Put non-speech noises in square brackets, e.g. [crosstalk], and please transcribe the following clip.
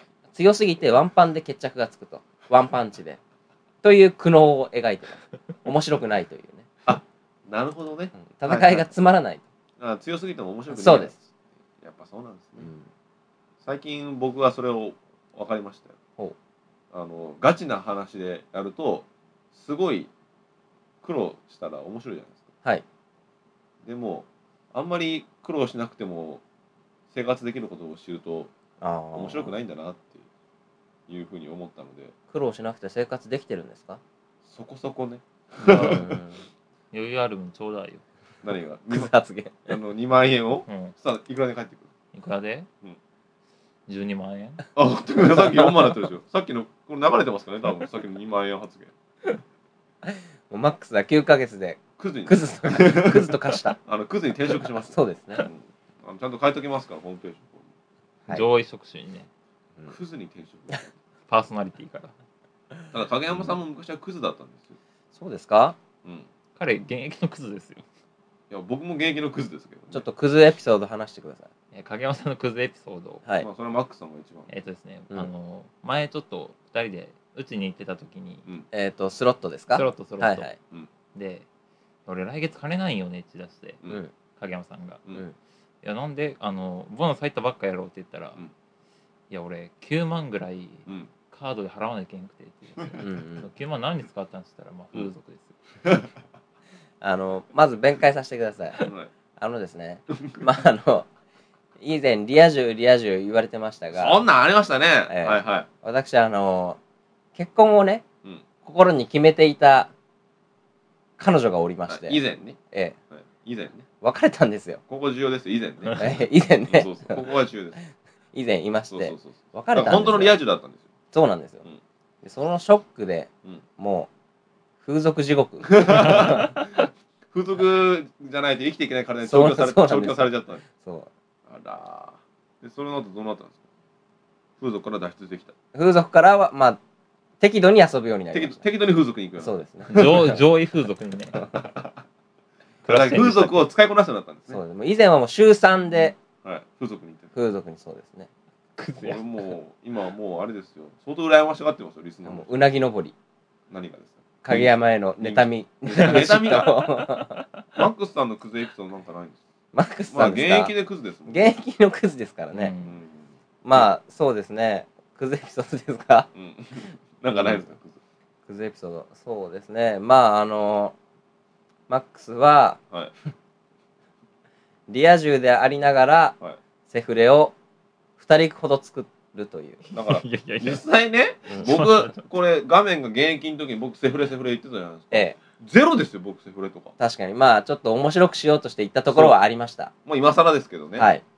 強すぎてワンパンで決着がつくとワンパンチでという苦悩を描いてます。面白くないというね。なるほどねうん戦いがつまらない。あ強すぎても面白くないそうですやっぱそうなんですね、うん最近僕はそれを分かりましたよほあのガチな話でやるとすごい苦労したら面白いじゃないですかはいでもあんまり苦労しなくても生活できることを知ると面面白くないんだなっていうふうに思ったので苦労しなくて生活できてるんですかそこそこね [laughs] うん余裕ある分ちょうだいよ。何がクズ [laughs] 2, 発言あの2万円をうん。さあいくらで返ってくるいくらで、うん、 ?12 万円あ、待ってくださいさっき4万だったでしょさっきのこれ流れてますかね多分さっきの2万円発言もうマックスが9ヶ月でクズにクズと [laughs] クズと化したあのクズに転職しますそうですねう、んあのちゃんと変えときますからホームページの方にはい上位職種にね、うんクズに転職パーソナリティから。ただ影山さんも昔はクズだったんですよ、そうですかうん、い彼、現役のクズですよ。や僕も現役のクズですけどね、ちょっとクズエピソード話してくださえー影山さんのクズエピソードを。いはいまあ、それはマックスさんが一番えっ、とですね、うんあの、前ちょっと2人でうちに行ってた時に、えっ、とスロットですかそろっとそろはっいとはいで俺来月金ないよねって言い出してううんん。影山さんがうんうん「いやなんであのボのサイトばっかやろう」って言ったら「うんいや俺9万ぐらいうん。カードで払わなきゃいけなくて」って言い出してうんうん9万何に使ったんって言ったら、まあ、風俗ですよ。あのまず弁解させてくださいはいあのです [laughs] ねまああの以前リア充リア充言われてましたがそんなんありましたね。はええいは私あの結婚をね、うん心に決めていた彼女がおりまして、い。以前ね。ええ、はい以前ね。別れたんですよここ重要ですよ。以前ね。 [laughs] ええ以前ねそうそう。ここが重要です。 [laughs] 以前いましそうそてうそう。別だれからたんですよ本当のリア充だったんですよ。そうなんですよ、うんでそのショックで、うんもう風俗 [laughs] 地獄 [laughs] 風俗じゃないと生きていけない体に調教されそうそうな調んです教されちゃったんです。そあらー。でその後どうなったんですか。風俗から脱出できた。う風俗からはまあ適度に遊ぶようになり適まし度た適度に風俗に行くようにそうなっですね上上位風俗にね。た。だから風俗を使いこなすようになったんですねそ。うですもう以前はもう週3ではい。風俗に行ってる。風俗にそうですねクズ俺や。もう今はもうあれですよ。相当羨ましがってますよ。リスナーもも。ううなぎ登り何がですか。影山への妬み妬み [laughs] が。がマックスさんのクズエピソードなんかないんですかマックスまさあん現ですか、役でクズですもん。現役のクズですからうね、うんんまあそうですねクズエピソードですかうん。なんかない [laughs] ですかクズ。クズエピソードそうですねまああのマックスは、はい [laughs] リア充でありながら、はいセフレを2人ほど作るという、だからいやいやいや実、際ね、うん僕これ画面が現役の時に僕セフレセフレ言ってたじゃないですか。ええゼロですよ僕セフレとか。確かにまあちょっと面白くしようとしていったところはありました、まあ今更ですけどね。はい